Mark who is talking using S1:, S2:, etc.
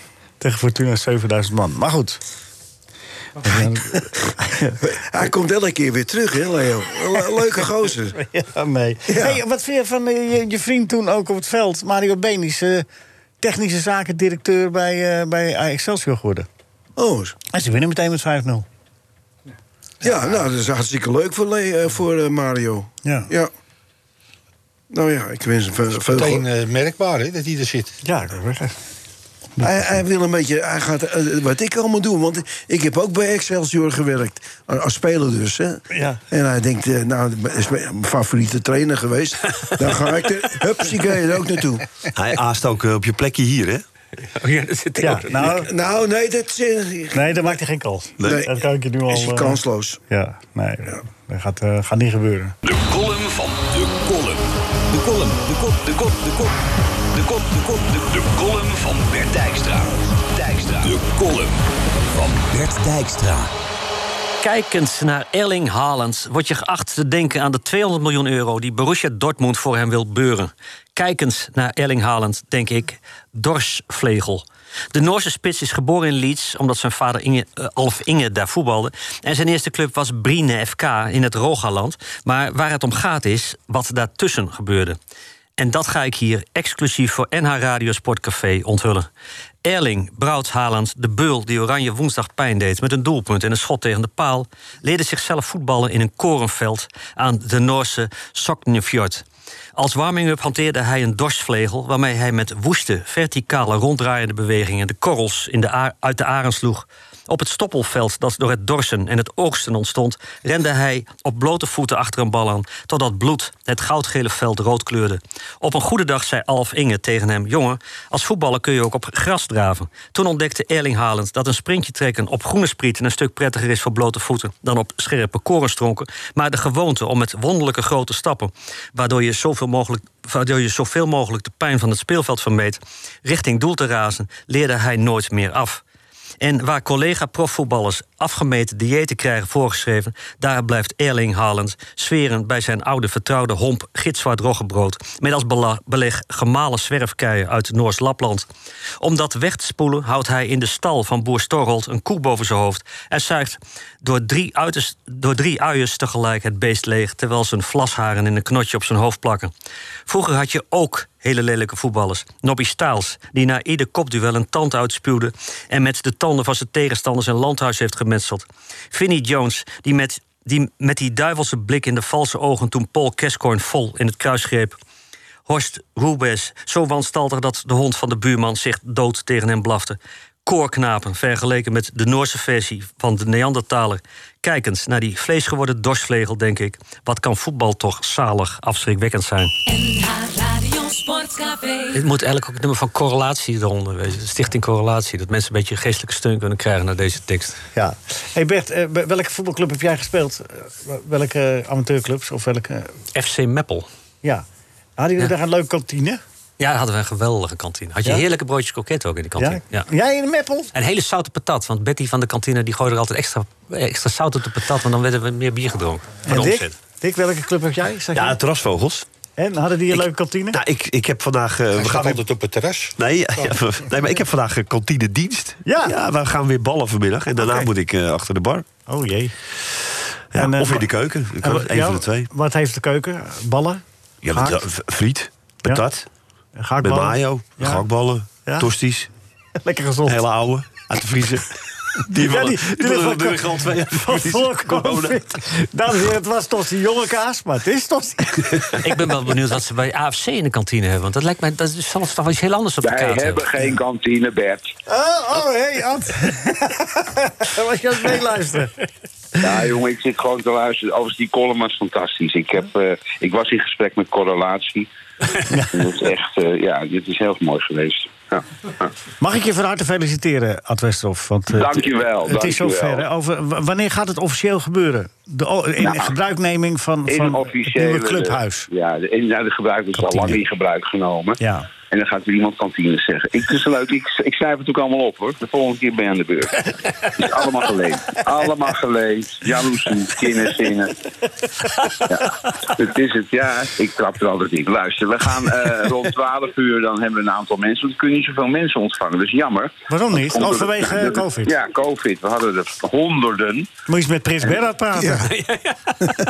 S1: Tegen Fortuna 7000 man. Maar goed.
S2: Hij komt elke keer weer terug, hè, Leo? Le- Leuke gozer.
S1: Ja, nee. Hey, wat vind je van eh, je, je vriend toen ook op het veld? Mario Benis, eh, technische zaken directeur bij, eh bij Excelsior geworden.
S2: Oh,
S1: En ze winnen meteen met 5-0.
S2: ja, nou, dat is hartstikke leuk voor, Le- eh, voor eh, Mario.
S1: Ja.
S2: ja. Nou ja, ik wens hem veel, veel
S3: Meteen
S2: geluk.
S3: eh, merkbaar hè, dat hij er zit.
S1: Ja, ik wil zeggen.
S2: Hij, hij wil een beetje, hij gaat eh, wat ik allemaal doe. Want ik heb ook bij Excelsior gewerkt. a- Als speler dus. Hè.
S1: Ja.
S2: En hij denkt, eh, nou, dat is mijn favoriete trainer geweest. Dan ga ik er, hupsieke, er ook naartoe.
S4: Hij aast ook eh, op je plekje hier, hè?
S5: Oh ja, dat zit
S1: Ja,
S5: ook.
S1: nou,
S2: Nou, nee, dat is, eh,
S1: nee, dan maakt hij geen kans.
S2: Nee.
S1: Dat kan ik je nu al...
S2: is
S1: eh,
S2: kansloos.
S1: Ja, nee, dat gaat, eh, gaat niet gebeuren.
S6: De column van de column. De column, de kop, de kop, de kop. De kop, de kop, de De column van Bert Dijkstra. Dijkstra. De column van Bert Dijkstra.
S5: Kijkend naar Erling Haaland wordt je geacht te denken aan de 200 miljoen euro die Borussia Dortmund voor hem wil beuren. Kijkend naar Erling Haaland denk ik dorsvlegel. De Noorse spits is geboren in Leeds omdat zijn vader Inge, eh, Alf Inge daar voetbalde. En zijn eerste club was Brine FK in het Rogaland. Maar waar het om gaat is wat daartussen gebeurde. En dat ga ik hier exclusief voor NH Radio Sportcafé onthullen. Erling Braut Haaland, de beul die Oranje woensdag pijn deed... met een doelpunt en een schot tegen de paal... leerde zichzelf voetballen in een korenveld aan de Noorse Soknefjord. Als warming-up hanteerde hij een dorsvlegel waarmee hij met woeste, verticale, ronddraaiende bewegingen de korrels in de a- uit de aren sloeg. Op het stoppelveld dat door het dorsen en het oogsten ontstond, rende hij op blote voeten achter een bal aan, totdat bloed het goudgele veld rood kleurde. Op een goede dag zei Alf Inge tegen hem: Jongen, als voetballer kun je ook op gras draven. Toen ontdekte Erling Haaland dat een sprintje trekken op groene sprieten een stuk prettiger is voor blote voeten dan op scherpe korenstronken, maar de gewoonte om met wonderlijke grote stappen, waardoor je zoveel mogelijk waardoor je zoveel mogelijk de pijn van het speelveld vermeed, richting doel te razen, leerde hij nooit meer af. En waar collega-profvoetballers afgemeten diëten krijgen voorgeschreven, daar blijft Erling Haaland sferen bij zijn oude vertrouwde homp gitzwart roggebrood. Met als bela- beleg gemalen zwerfkeien uit Noors-Lapland. Om dat weg te spoelen houdt hij in de stal van boer Storholt een koe boven zijn hoofd. En zuigt door drie, uiters, door drie uiers tegelijk het beest leeg, terwijl zijn vlasharen in een knotje op zijn hoofd plakken. Vroeger had je ook hele lelijke voetballers. Nobby Staals, die na ieder kopduel een tand uitspuwde... en met de tanden van zijn tegenstanders een landhuis heeft gemetseld. Vinnie Jones, die met die, met die duivelse blik in de valse ogen... toen Paul Kescorn vol in het kruis greep. Horst Rubes, zo wanstaltig dat de hond van de buurman zich dood tegen hem blafte. Koorknapen, vergeleken met de Noorse versie van de Neandertaler. Kijkend naar die vleesgeworden dorsvlegel, denk ik... wat kan voetbal toch zalig afschrikwekkend zijn.
S7: NH Radio Sportcafé.
S5: Het moet eigenlijk ook het nummer van correlatie eronder wezen. Stichting Correlatie. Dat mensen een beetje geestelijke steun kunnen krijgen naar deze tekst.
S1: Ja. Hey Bert, eh, bij welke voetbalclub heb jij gespeeld? Eh, Welke amateurclubs? Of welke, eh,
S5: FC Meppel.
S1: ja. Hadden jullie daar een leuke kantine?
S5: Ja, hadden we een geweldige kantine. Had je
S1: Ja?
S5: heerlijke broodjes kroket ook in de kantine. Ja.
S1: Jij in de Meppel?
S5: En hele zoute patat. Want Betty van de kantine die gooide er altijd extra, extra zout op de patat. Want dan werden we meer bier gedronken. Van
S1: En
S5: de
S1: Dick?
S5: omzet.
S1: Dick, welke club heb jij? Zeg
S4: Ja,
S1: je?
S4: terrasvogels.
S1: En hadden die een
S4: Ik-
S1: leuke kantine?
S4: Nou, ik, ik heb vandaag... eh,
S3: Hij
S4: we
S3: gaat
S4: gaan weer-
S3: altijd op het terras.
S4: Nee, ja, ja, nee, maar ik heb vandaag eh, kantine dienst.
S1: Oh. Ja.
S4: we gaan weer ballen vanmiddag. En daarna
S1: Oké.
S4: moet ik eh, achter de bar.
S1: Oh jee.
S4: Ja,
S1: En, eh,
S4: of in
S1: wa-
S4: de keuken. Ik kan
S1: En wa-
S4: Een
S1: ja,
S4: van de twee.
S1: Wat heeft de keuken? Ballen?
S4: Ja, met,
S1: Gehakt?
S4: eh, v- friet, patat, met
S1: Gehaktballen?
S4: mayo,
S1: Ja.
S4: gehaktballen,
S1: Ja.
S4: tosties.
S1: Lekker gezond.
S4: Hele oude, uit de vriezer. Die
S1: Ja,
S4: willen
S1: die- die ligt wel-
S4: we al twee jaar
S1: Van
S4: vriezen.
S1: voorkomen fit. Dames en heren, het was toch die jonge kaas, maar het is toch
S5: Ik ben wel benieuwd wat ze bij AFC in de kantine hebben. Want dat lijkt mij, dat is zelfs toch wel iets heel anders op de
S8: Wij
S5: kaart
S8: hebben
S5: hebben.
S8: geen kantine, Bert.
S1: Oh, oh, hey, Ad. was je aan het meeluisteren?
S8: Ja, jongen, ik zit gewoon te luisteren. Overigens, die column was fantastisch. Ik, heb, eh, ik was in gesprek met Correlatie. Dat is echt, eh, ja, dit is heel mooi geweest. Ja.
S1: Mag ik je van harte feliciteren, Ad Westerhof? Want, eh,
S8: Dankjewel,
S1: Het is
S8: dankjewel.
S1: zover. hè, Over, w- wanneer gaat het officieel gebeuren? De, o- in
S8: Nou,
S1: gebruikneming van,
S8: In
S1: van
S8: officiële... eh,
S1: het nieuwe clubhuis.
S8: Ja, de, in, nou, de gebruik is al
S1: Kantine.
S8: lang in gebruik genomen.
S1: Ja.
S8: En dan gaat er iemand kantine zeggen. Ik, het is leuk, ik, ik schrijf het ook allemaal op hoor. De volgende keer ben je aan de beurt. Het is allemaal geleend. Allemaal geleend. Jaloezie, kinderzinnen. Ja, dat is het, ja. Ik trap er altijd in. Luister, we gaan eh, rond 12 uur, dan hebben we een aantal mensen. Want we kunnen niet zoveel mensen ontvangen, dus jammer.
S1: Waarom niet?
S8: Omdat
S1: Oh,
S8: het-
S1: vanwege eh,
S8: dat-
S1: COVID.
S8: Ja, covid. We hadden er honderden.
S1: Moet je eens met Prins Bernhard praten.